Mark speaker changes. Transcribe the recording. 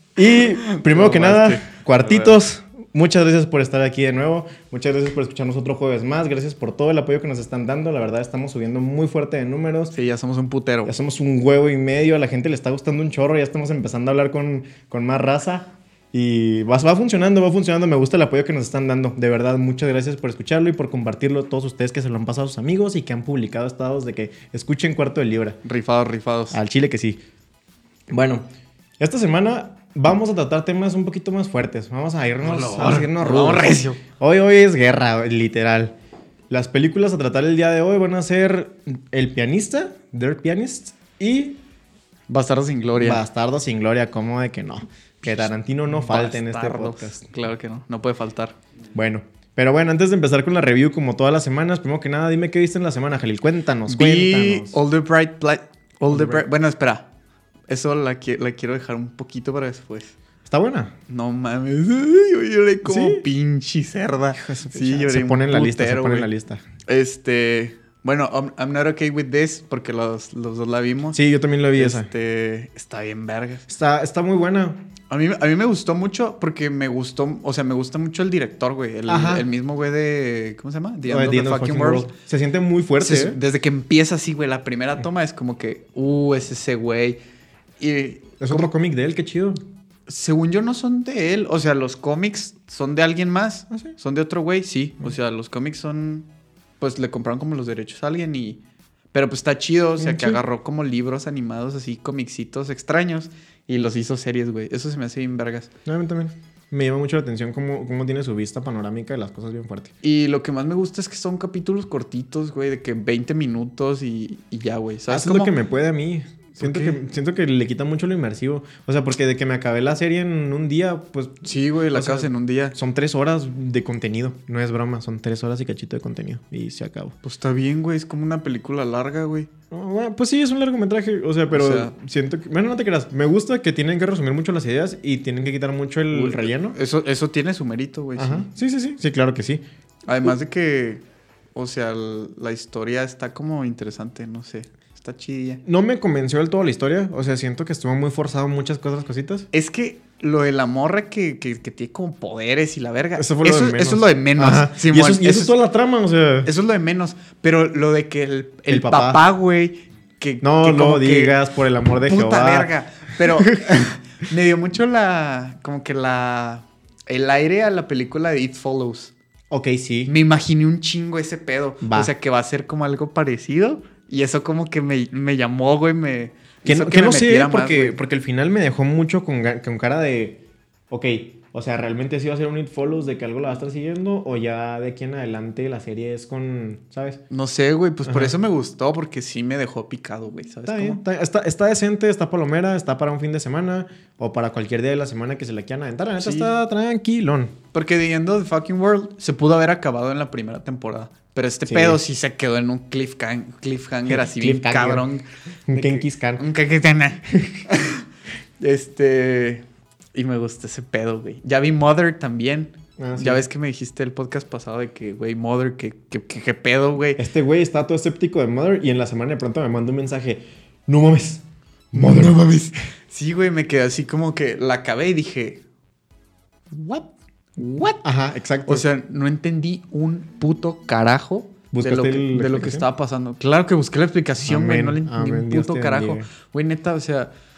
Speaker 1: Y primero que nada,
Speaker 2: Mamaste.
Speaker 1: cuartitos. Muchas gracias por estar aquí de nuevo. Muchas gracias por escucharnos otro jueves más. Gracias por todo el apoyo que nos están dando. La verdad, estamos subiendo muy fuerte de números.
Speaker 2: Sí, ya somos un putero.
Speaker 1: Ya somos un huevo y medio, a la gente le está gustando un chorro, ya estamos empezando a hablar con, con más raza. Y va, va funcionando, va funcionando, me gusta el apoyo que nos están dando. De verdad, muchas gracias por escucharlo y por compartirlo todos ustedes que se lo han pasado a sus amigos y que han publicado estados de que escuchen Cuarto de Libra.
Speaker 2: Rifados, rifados.
Speaker 1: Al chile que sí. Bueno, esta semana vamos a tratar temas un poquito más fuertes. Vamos a irnos,
Speaker 2: Por
Speaker 1: vamos a
Speaker 2: favor,
Speaker 1: irnos
Speaker 2: por favor,
Speaker 1: rudos.
Speaker 2: recio.
Speaker 1: Hoy, hoy es guerra, literal. Las películas a tratar el día de hoy van a ser El Pianista, Dirt Pianist y
Speaker 2: Bastardos sin gloria.
Speaker 1: Bastardo sin gloria, ¿cómo de que no? Que Tarantino no falte en este
Speaker 2: Bastardos.
Speaker 1: podcast.
Speaker 2: Claro que no, no puede faltar.
Speaker 1: Bueno, pero bueno, antes de empezar con la review, como todas las semanas, primero que nada, dime qué viste en la semana, Jalil. Cuéntanos,
Speaker 2: Vi
Speaker 1: cuéntanos.
Speaker 2: All the Bright Light- All the
Speaker 1: Bright-
Speaker 2: Bright- Bueno, espera. Eso la, qui- la quiero dejar un poquito para después.
Speaker 1: ¿Está buena?
Speaker 2: No mames. Ay, Yo lloré como
Speaker 1: ¿Sí?
Speaker 2: pinche cerda. Sí, lloré.
Speaker 1: se
Speaker 2: un
Speaker 1: pone en la lista, se
Speaker 2: putero,
Speaker 1: pone en la
Speaker 2: güey.
Speaker 1: lista.
Speaker 2: Este. Bueno, I'm, I'm not okay with this porque los, los dos la vimos.
Speaker 1: Sí, yo también lo vi esa.
Speaker 2: Este, está bien vergas.
Speaker 1: Está, está muy buena.
Speaker 2: A mí, a mí me gustó mucho porque me gustó, o sea, me gusta mucho el director, güey. El,
Speaker 1: Ajá.
Speaker 2: el mismo güey de, ¿cómo se llama? The
Speaker 1: Lo
Speaker 2: End
Speaker 1: de
Speaker 2: of
Speaker 1: The
Speaker 2: the
Speaker 1: End of
Speaker 2: Fucking
Speaker 1: Fucking
Speaker 2: World.
Speaker 1: World. Se siente muy fuerte.
Speaker 2: Se-
Speaker 1: ¿eh?
Speaker 2: desde que empieza así, güey, la primera toma es como que, uh, es ese güey. Y
Speaker 1: Es otro cómic de él, qué chido.
Speaker 2: según yo no son de él, o sea, los cómics son de alguien más.
Speaker 1: ¿Ah, sí?
Speaker 2: Son de otro güey, sí. O sea, los cómics son, pues le compraron como los derechos a alguien y... Pero pues está chido, o sea,
Speaker 1: Mm,
Speaker 2: que
Speaker 1: sí.
Speaker 2: agarró como libros animados así, comicitos extraños y los hizo series, güey. Eso se me hace bien vergas.
Speaker 1: No, a mí también. Me llama mucho la atención cómo, cómo tiene su vista panorámica de las cosas bien fuerte.
Speaker 2: Y lo que más me gusta es que son capítulos cortitos, güey, de que 20 minutos y, y ya, güey. ¿Sabes
Speaker 1: Eso es lo
Speaker 2: cómo?
Speaker 1: que me puede a mí. Siento
Speaker 2: qué?
Speaker 1: que, siento que le quita mucho lo inmersivo. O sea, porque de que me acabé la serie en un día, pues
Speaker 2: Sí, güey, la
Speaker 1: O sea,
Speaker 2: acabas en un día.
Speaker 1: son tres horas de contenido. No es broma, son tres horas y cachito de contenido. Y se acabó.
Speaker 2: Pues está bien, güey, es como una película larga, güey.
Speaker 1: No, bueno, Pues sí, es un largometraje. O sea, pero
Speaker 2: O sea-
Speaker 1: siento que. Bueno, no te creas. Me gusta que tienen que resumir mucho las ideas y tienen que quitar mucho el
Speaker 2: Uy,
Speaker 1: relleno.
Speaker 2: Eso, eso tiene su mérito, güey.
Speaker 1: Ajá.
Speaker 2: Pues sí.
Speaker 1: Sí, sí, sí. Sí, claro que sí.
Speaker 2: Además de que, o sea, l- la historia está como interesante, no sé. Está chidilla.
Speaker 1: No me convenció del todo la historia. O sea, siento que estuvo muy forzado muchas cosas, cositas.
Speaker 2: Es que lo de la morra que, que- que tiene como poderes y la verga.
Speaker 1: Eso fue lo de menos.
Speaker 2: Eso es lo de menos.
Speaker 1: Ajá.
Speaker 2: Simón,
Speaker 1: y eso, es- y eso
Speaker 2: eso
Speaker 1: es toda la trama, o sea.
Speaker 2: Eso es lo de menos. Pero lo de que el, el
Speaker 1: El papá.
Speaker 2: papá, güey. Que,
Speaker 1: no
Speaker 2: que como
Speaker 1: lo
Speaker 2: que-
Speaker 1: digas, por el amor de
Speaker 2: puta
Speaker 1: Jehová.
Speaker 2: verga. Pero me dio mucho la. Como que la. El aire a la película de It Follows.
Speaker 1: Ok, sí.
Speaker 2: Me imaginé un chingo ese pedo.
Speaker 1: Va.
Speaker 2: O sea, que va a ser como algo parecido. Y eso como que me, me llamó, güey. Me.
Speaker 1: Que
Speaker 2: hizo
Speaker 1: no, que
Speaker 2: me
Speaker 1: no sé,
Speaker 2: metiera más,
Speaker 1: porque,
Speaker 2: güey.
Speaker 1: porque el final me dejó mucho con, ga- con cara de. Ok, o sea, ¿realmente sí va a ser un It Follows de que algo la va a estar siguiendo? ¿O ya de aquí en adelante la serie es con. ¿Sabes?
Speaker 2: No sé, güey. Pues por
Speaker 1: Ajá.
Speaker 2: eso me gustó. Porque sí me dejó picado, güey. ¿Sabes
Speaker 1: Está bien,
Speaker 2: cómo?
Speaker 1: está, está- está decente, está palomera, está para un fin de semana o para cualquier día de la semana que se la quieran aventar. La neta
Speaker 2: Sí.
Speaker 1: está tranquilón.
Speaker 2: Porque The End of the Fucking World se pudo haber acabado en la primera temporada. Pero este
Speaker 1: Sí.
Speaker 2: pedo sí se quedó en un cliffhang- cliffhanger así bien
Speaker 1: Cliffhanger.
Speaker 2: cabrón.
Speaker 1: Un
Speaker 2: De que-
Speaker 1: Kenkis Khan.
Speaker 2: Un caquetana. este. Y me gusta ese pedo, güey. Ya vi Mother también.
Speaker 1: Ah, sí.
Speaker 2: Ya ves que me dijiste el podcast pasado de que, güey, Mother, que, que, que- que pedo, güey.
Speaker 1: Este güey está todo escéptico de Mother y en la semana de pronto me manda un mensaje. No mames. Mother.
Speaker 2: No mames. Sí, güey, me quedé así como que la acabé y dije, ¿what? ¿What?
Speaker 1: Ajá, exacto.
Speaker 2: O sea, no entendí un puto carajo de
Speaker 1: ¿Buscaste
Speaker 2: lo, que,
Speaker 1: la
Speaker 2: de lo que
Speaker 1: explicación?
Speaker 2: estaba pasando. Claro que busqué la explicación, güey.
Speaker 1: Amén,
Speaker 2: No le entendí
Speaker 1: amén,
Speaker 2: un
Speaker 1: Dios
Speaker 2: puto
Speaker 1: te
Speaker 2: carajo.
Speaker 1: bendiga.
Speaker 2: Güey, neta, o sea,